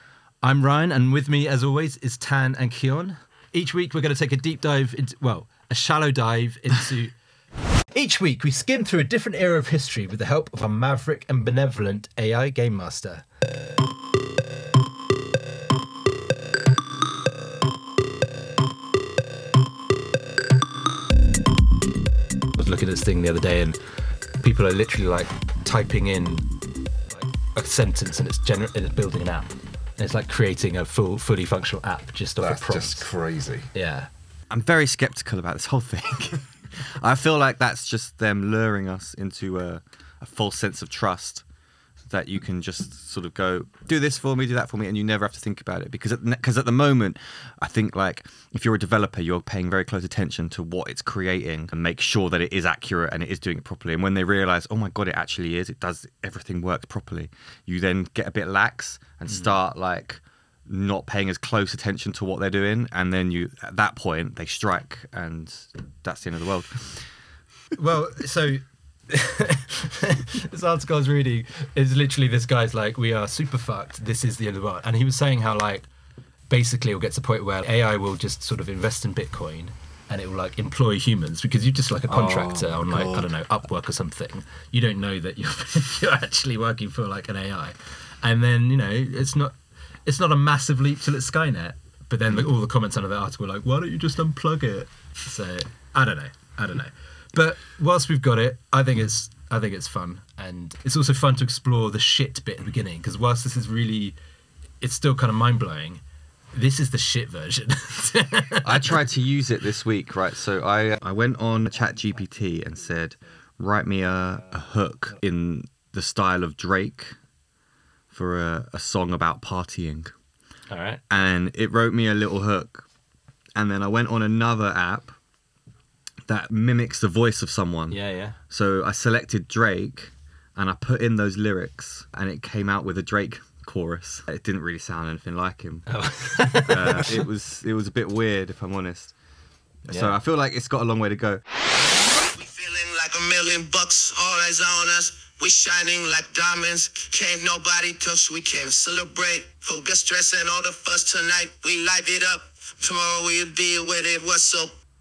I'm Ryan, and with me, as always, is Tan and Keon. Each week, we're going to take a deep dive into, well, a shallow dive into. Each week, we skim through a different era of history with the help of our maverick and benevolent AI game master. I was looking at this thing the other day, and people are literally like typing in like, a sentence, and it's gener- and it's building an app, and it's like creating a full, fully functional app just off That's a prompt. just crazy. Yeah. I'm very skeptical about this whole thing. I feel like that's just them luring us into a, a false sense of trust that you can just sort of go do this for me, do that for me, and you never have to think about it because at, because at the moment, I think like if you're a developer, you're paying very close attention to what it's creating and make sure that it is accurate and it is doing it properly. And when they realize, oh my god, it actually is, it does everything works properly, you then get a bit lax and start like not paying as close attention to what they're doing, and then you at that point they strike, and that's the end of the world. Well, so this article I was reading is literally this guy's like, we are super fucked. This is the end of the world. And he was saying how like basically it'll get to a point where AI will just sort of invest in Bitcoin and it will like employ humans because you're just like a contractor on like I don't know Upwork or something. You don't know that you're you're actually working for like an AI, and then you know it's not it's not a massive leap till it's Skynet. But then like, all the comments under the article were like, why don't you just unplug it? So I don't know, I don't know. But whilst we've got it, I think it's I think it's fun, and it's also fun to explore the shit bit at the beginning because whilst this is really, it's still kind of mind blowing. This is the shit version. I tried to use it this week, right? So I I went on ChatGPT and said, write me a, a hook in the style of Drake for a, a song about partying. all right. and it wrote me a little hook. And then I went on another app that mimics the voice of someone. yeah. So I selected Drake and I put in those lyrics and it came out with a Drake chorus. It didn't really sound anything like him. uh, it was it was a bit weird if I'm honest. So Yeah. I feel like it's got a long way to go. We feeling like a million bucks, all eyes on us. We shining like diamonds. Can't nobody touch, we can't celebrate. Forget stress and all the fuss tonight. We light it up. Tomorrow we'll be with it. What's up?